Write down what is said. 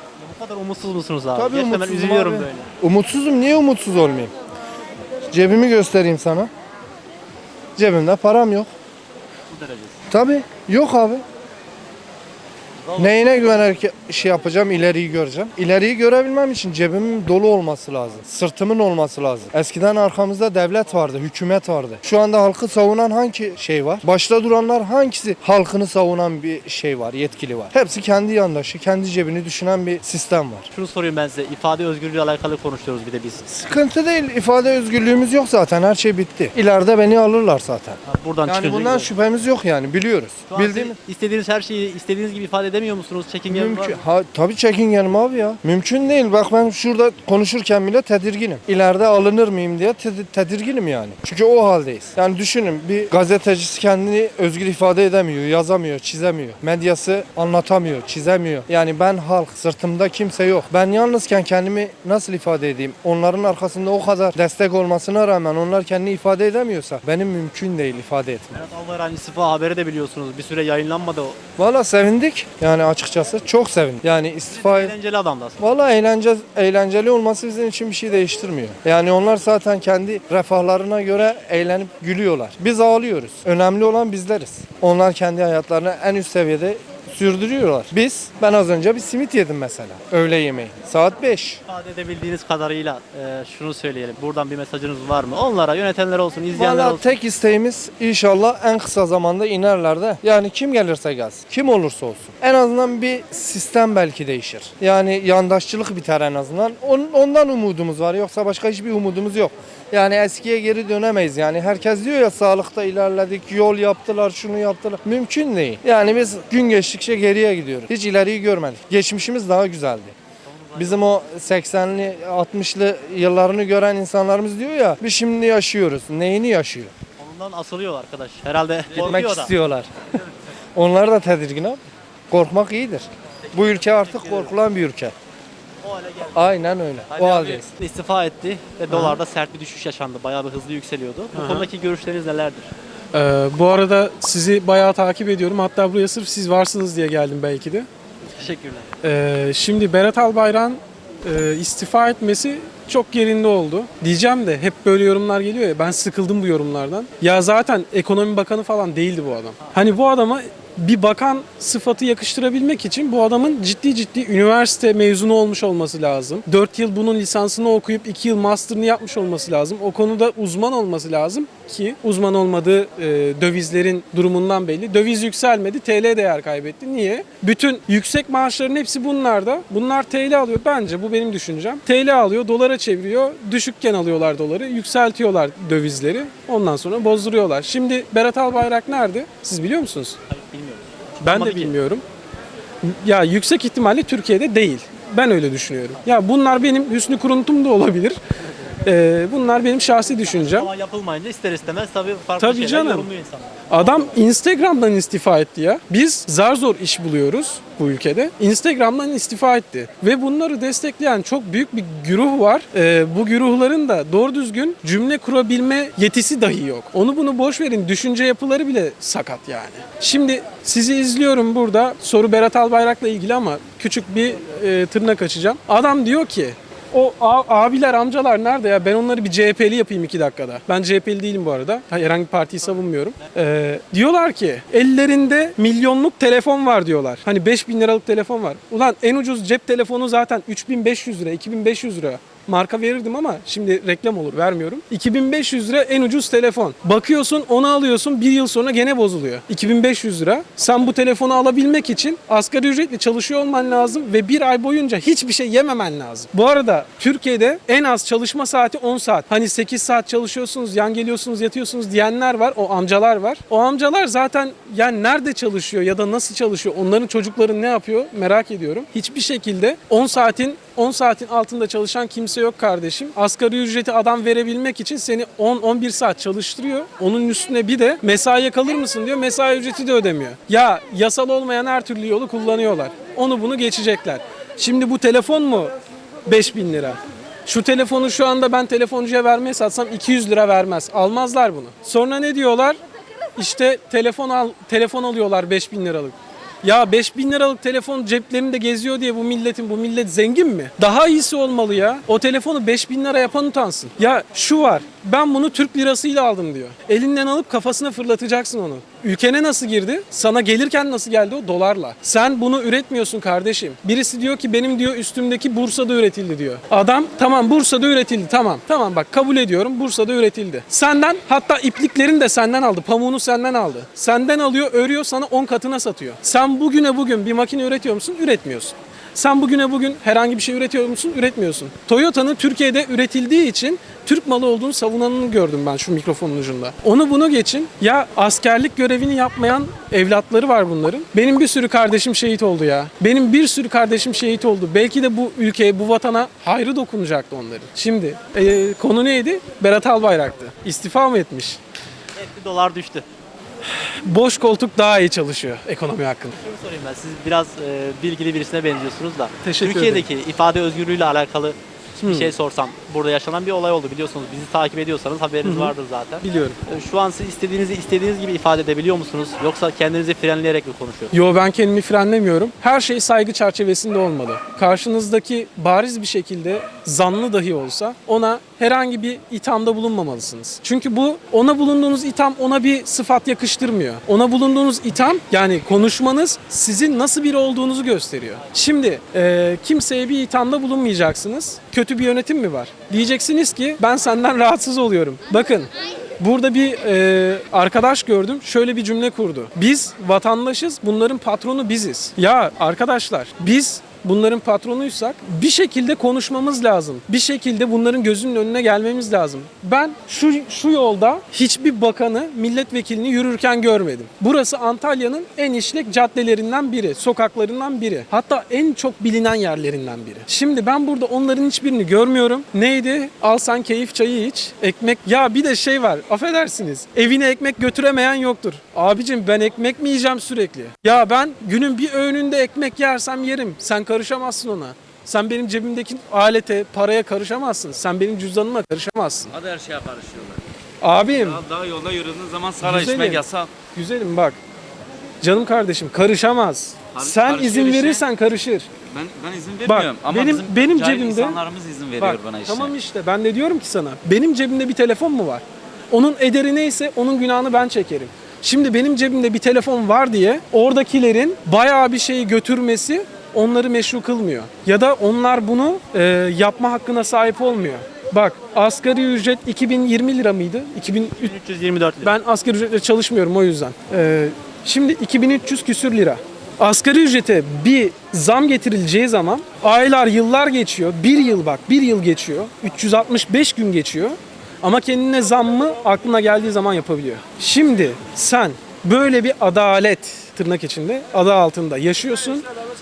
Bu kadar umutsuz musunuz abi? Tabii Gerçekten ben umutsuzum üzülüyorum abi. böyle. Umutsuzum. Niye umutsuz olmayayım? Cebimi göstereyim sana. Cebimde param yok. Bu derecesi. Tabii. Yok abi. Neyine güvenerek şey yapacağım, ileriyi göreceğim. İleriyi görebilmem için cebimin dolu olması lazım. Sırtımın olması lazım. Eskiden arkamızda devlet vardı, hükümet vardı. Şu anda halkı savunan hangi şey var? Başta duranlar hangisi halkını savunan bir şey var, yetkili var? Hepsi kendi yandaşı, kendi cebini düşünen bir sistem var. Şunu sorayım ben size. İfade özgürlüğü alakalı konuşuyoruz bir de biz. Sıkıntı değil, ifade özgürlüğümüz yok zaten. Her şey bitti. İleride beni alırlar zaten. Buradan Yani çıkacak. bundan şüphemiz yok yani, biliyoruz. Bildiğimiz istediğiniz her şeyi istediğiniz gibi ifade edemiyor musunuz? Çekingen var Mümkün. mı? Ha, tabii çekingenim abi ya. Mümkün değil. Bak ben şurada konuşurken bile tedirginim. İleride alınır mıyım diye te- tedirginim yani. Çünkü o haldeyiz. Yani düşünün bir gazetecisi kendini özgür ifade edemiyor, yazamıyor, çizemiyor. Medyası anlatamıyor, çizemiyor. Yani ben halk, sırtımda kimse yok. Ben yalnızken kendimi nasıl ifade edeyim? Onların arkasında o kadar destek olmasına rağmen onlar kendini ifade edemiyorsa benim mümkün değil ifade etmem. Berat Albayrak'ın istifa haberi de biliyorsunuz. Bir süre yayınlanmadı. o. Valla sevindik. Yani açıkçası çok sevindik. Yani istifa Eğlenceli aslında. Valla eğlence, eğlenceli olması bizim için bir şey değiştirmiyor. Yani onlar zaten kendi refahlarına göre eğlenip gülüyorlar. Biz ağlıyoruz. Önemli olan bizleriz. Onlar kendi hayatlarını en üst seviyede sürdürüyorlar. Biz, ben az önce bir simit yedim mesela. Öğle yemeği. Saat 5. İfade edebildiğiniz kadarıyla e, şunu söyleyelim. Buradan bir mesajınız var mı? Onlara, yönetenler olsun, izleyenler Valla olsun. tek isteğimiz inşallah en kısa zamanda inerler de. Yani kim gelirse gelsin. Kim olursa olsun. En azından bir sistem belki değişir. Yani yandaşçılık biter en azından. On- Ondan umudumuz var. Yoksa başka hiçbir umudumuz yok. Yani eskiye geri dönemeyiz. Yani herkes diyor ya sağlıkta ilerledik, yol yaptılar, şunu yaptılar. Mümkün değil. Yani biz gün geçtikçe geriye gidiyoruz. Hiç ileriyi görmedik. Geçmişimiz daha güzeldi. Bizim o 80'li 60'lı yıllarını gören insanlarımız diyor ya biz şimdi yaşıyoruz. Neyini yaşıyor? Ondan asılıyor arkadaş. Herhalde Gitmek korkuyor da. istiyorlar. Onlar da tedirgin abi. Korkmak iyidir. Bu ülke artık korkulan bir ülke. O hale geldi. Aynen öyle. Ali o abi haldeyiz. istifa etti ve dolarda sert bir düşüş yaşandı. Bayağı bir hızlı yükseliyordu. Bu konudaki görüşleriniz nelerdir? Ee, bu arada sizi bayağı takip ediyorum. Hatta buraya sırf siz varsınız diye geldim belki de. Teşekkürler. Ee, şimdi Berat Albayrak'ın e, istifa etmesi çok yerinde oldu. Diyeceğim de hep böyle yorumlar geliyor ya ben sıkıldım bu yorumlardan. Ya zaten ekonomi bakanı falan değildi bu adam. Hani bu adama bir bakan sıfatı yakıştırabilmek için bu adamın ciddi ciddi üniversite mezunu olmuş olması lazım. 4 yıl bunun lisansını okuyup 2 yıl master'ını yapmış olması lazım. O konuda uzman olması lazım ki uzman olmadığı e, dövizlerin durumundan belli. Döviz yükselmedi, TL değer kaybetti. Niye? Bütün yüksek maaşların hepsi bunlarda. Bunlar TL alıyor bence bu benim düşüncem. TL alıyor, dolara çeviriyor. Düşükken alıyorlar doları, yükseltiyorlar dövizleri. Ondan sonra bozduruyorlar. Şimdi Berat Albayrak nerede? Siz biliyor musunuz? Hayır. Ben Ama de bilmiyorum. Ya yüksek ihtimalle Türkiye'de değil. Ben öyle düşünüyorum. Ya bunlar benim hüsnü kuruntum da olabilir. Ee, bunlar benim şahsi düşüncem. Ama yapılmayınca ister istemez tabii farklı Tabii şeyler canım. yorumluyor insanlar. Adam Instagram'dan istifa etti ya. Biz zar zor iş buluyoruz bu ülkede. Instagram'dan istifa etti. Ve bunları destekleyen çok büyük bir güruh var. Ee, bu güruhların da doğru düzgün cümle kurabilme yetisi dahi yok. Onu bunu boş verin. Düşünce yapıları bile sakat yani. Şimdi sizi izliyorum burada. Soru Berat Albayrak'la ilgili ama küçük bir e, tırnak açacağım. Adam diyor ki o abiler, amcalar nerede ya? Ben onları bir CHP'li yapayım iki dakikada. Ben CHP'li değilim bu arada. Herhangi bir partiyi savunmuyorum. Ee, diyorlar ki ellerinde milyonluk telefon var diyorlar. Hani 5000 liralık telefon var. Ulan en ucuz cep telefonu zaten 3500 lira, 2500 lira. Marka verirdim ama şimdi reklam olur vermiyorum. 2500 lira en ucuz telefon. Bakıyorsun onu alıyorsun bir yıl sonra gene bozuluyor. 2500 lira. Sen bu telefonu alabilmek için asgari ücretle çalışıyor olman lazım ve bir ay boyunca hiçbir şey yememen lazım. Bu arada Türkiye'de en az çalışma saati 10 saat. Hani 8 saat çalışıyorsunuz, yan geliyorsunuz, yatıyorsunuz diyenler var. O amcalar var. O amcalar zaten yani nerede çalışıyor ya da nasıl çalışıyor? Onların çocukları ne yapıyor? Merak ediyorum. Hiçbir şekilde 10 saatin 10 saatin altında çalışan kimse yok kardeşim. Asgari ücreti adam verebilmek için seni 10-11 saat çalıştırıyor. Onun üstüne bir de mesaiye kalır mısın diyor. Mesai ücreti de ödemiyor. Ya yasal olmayan her türlü yolu kullanıyorlar. Onu bunu geçecekler. Şimdi bu telefon mu 5000 lira? Şu telefonu şu anda ben telefoncuya vermeye satsam 200 lira vermez. Almazlar bunu. Sonra ne diyorlar? İşte telefon al, telefon alıyorlar 5000 liralık. Ya 5000 liralık telefon ceplerinde geziyor diye bu milletin bu millet zengin mi? Daha iyisi olmalı ya. O telefonu 5000 lira yapan utansın. Ya şu var. Ben bunu Türk lirasıyla aldım diyor. Elinden alıp kafasına fırlatacaksın onu. Ülkene nasıl girdi? Sana gelirken nasıl geldi o? Dolarla. Sen bunu üretmiyorsun kardeşim. Birisi diyor ki benim diyor üstümdeki Bursa'da üretildi diyor. Adam tamam Bursa'da üretildi tamam. Tamam bak kabul ediyorum Bursa'da üretildi. Senden hatta ipliklerini de senden aldı. Pamuğunu senden aldı. Senden alıyor örüyor sana 10 katına satıyor. Sen bugüne bugün bir makine üretiyor musun? Üretmiyorsun. Sen bugüne bugün herhangi bir şey üretiyor musun? Üretmiyorsun. Toyota'nın Türkiye'de üretildiği için Türk malı olduğunu savunanını gördüm ben şu mikrofonun ucunda. Onu bunu geçin. Ya askerlik görevini yapmayan evlatları var bunların. Benim bir sürü kardeşim şehit oldu ya. Benim bir sürü kardeşim şehit oldu. Belki de bu ülkeye, bu vatana hayrı dokunacaktı onların. Şimdi e, konu neydi? Berat Albayrak'tı. İstifa mı etmiş? Etti dolar düştü. Boş koltuk daha iyi çalışıyor ekonomi hakkında. Şunu sorayım ben. Siz biraz e, bilgili birisine benziyorsunuz da. Teşekkür Türkiye'deki ifade özgürlüğüyle alakalı bir Hmm. şey sorsam. Burada yaşanan bir olay oldu biliyorsunuz. Bizi takip ediyorsanız haberiniz vardır zaten. Biliyorum. E, Şu an siz istediğinizi istediğiniz gibi ifade edebiliyor musunuz? Yoksa kendinizi frenleyerek mi konuşuyorsunuz? Yo ben kendimi frenlemiyorum. Her şey saygı çerçevesinde olmalı. Karşınızdaki bariz bir şekilde zanlı dahi olsa ona herhangi bir ithamda bulunmamalısınız. Çünkü bu ona bulunduğunuz itham ona bir sıfat yakıştırmıyor. Ona bulunduğunuz itham yani konuşmanız sizin nasıl biri olduğunuzu gösteriyor. Şimdi e, kimseye bir ithamda bulunmayacaksınız. Kötü bir yönetim mi var? Diyeceksiniz ki ben senden rahatsız oluyorum. Bakın Burada bir e, arkadaş gördüm. Şöyle bir cümle kurdu. Biz vatandaşız, bunların patronu biziz. Ya arkadaşlar biz bunların patronuysak bir şekilde konuşmamız lazım. Bir şekilde bunların gözünün önüne gelmemiz lazım. Ben şu şu yolda hiçbir bakanı, milletvekilini yürürken görmedim. Burası Antalya'nın en işlek caddelerinden biri, sokaklarından biri. Hatta en çok bilinen yerlerinden biri. Şimdi ben burada onların hiçbirini görmüyorum. Neydi? Al sen keyif çayı iç. Ekmek. Ya bir de şey var. Affedersiniz. Evine ekmek götüremeyen yoktur. Abicim ben ekmek mi yiyeceğim sürekli? Ya ben günün bir öğününde ekmek yersem yerim. Sen karışamazsın ona. Sen benim cebimdeki alete, paraya karışamazsın. Sen benim cüzdanıma karışamazsın. Hadi her şeye karışıyorlar. Abim, Daha, daha yolda yürüdüğün zaman sigara Güzelim. içmek yasak. güzelim bak. Canım kardeşim karışamaz. Kar- Sen izin işte. verirsen karışır. Ben ben izin Bak, vermiyorum ama benim- bizim benim cebimde- insanlarımız izin veriyor Bak, bana işte. Tamam işte ben de diyorum ki sana. Benim cebimde bir telefon mu var? Onun ederi neyse onun günahını ben çekerim. Şimdi benim cebimde bir telefon var diye oradakilerin bayağı bir şeyi götürmesi onları meşru kılmıyor. Ya da onlar bunu e, yapma hakkına sahip olmuyor. Bak asgari ücret 2020 lira mıydı? 2003 324 lira. ben asgari ücretle çalışmıyorum o yüzden. Ee, şimdi 2300 küsür lira. Asgari ücrete bir zam getirileceği zaman aylar yıllar geçiyor. Bir yıl bak bir yıl geçiyor. 365 gün geçiyor. Ama kendine zammı aklına geldiği zaman yapabiliyor. Şimdi sen böyle bir adalet tırnak içinde adı altında yaşıyorsun.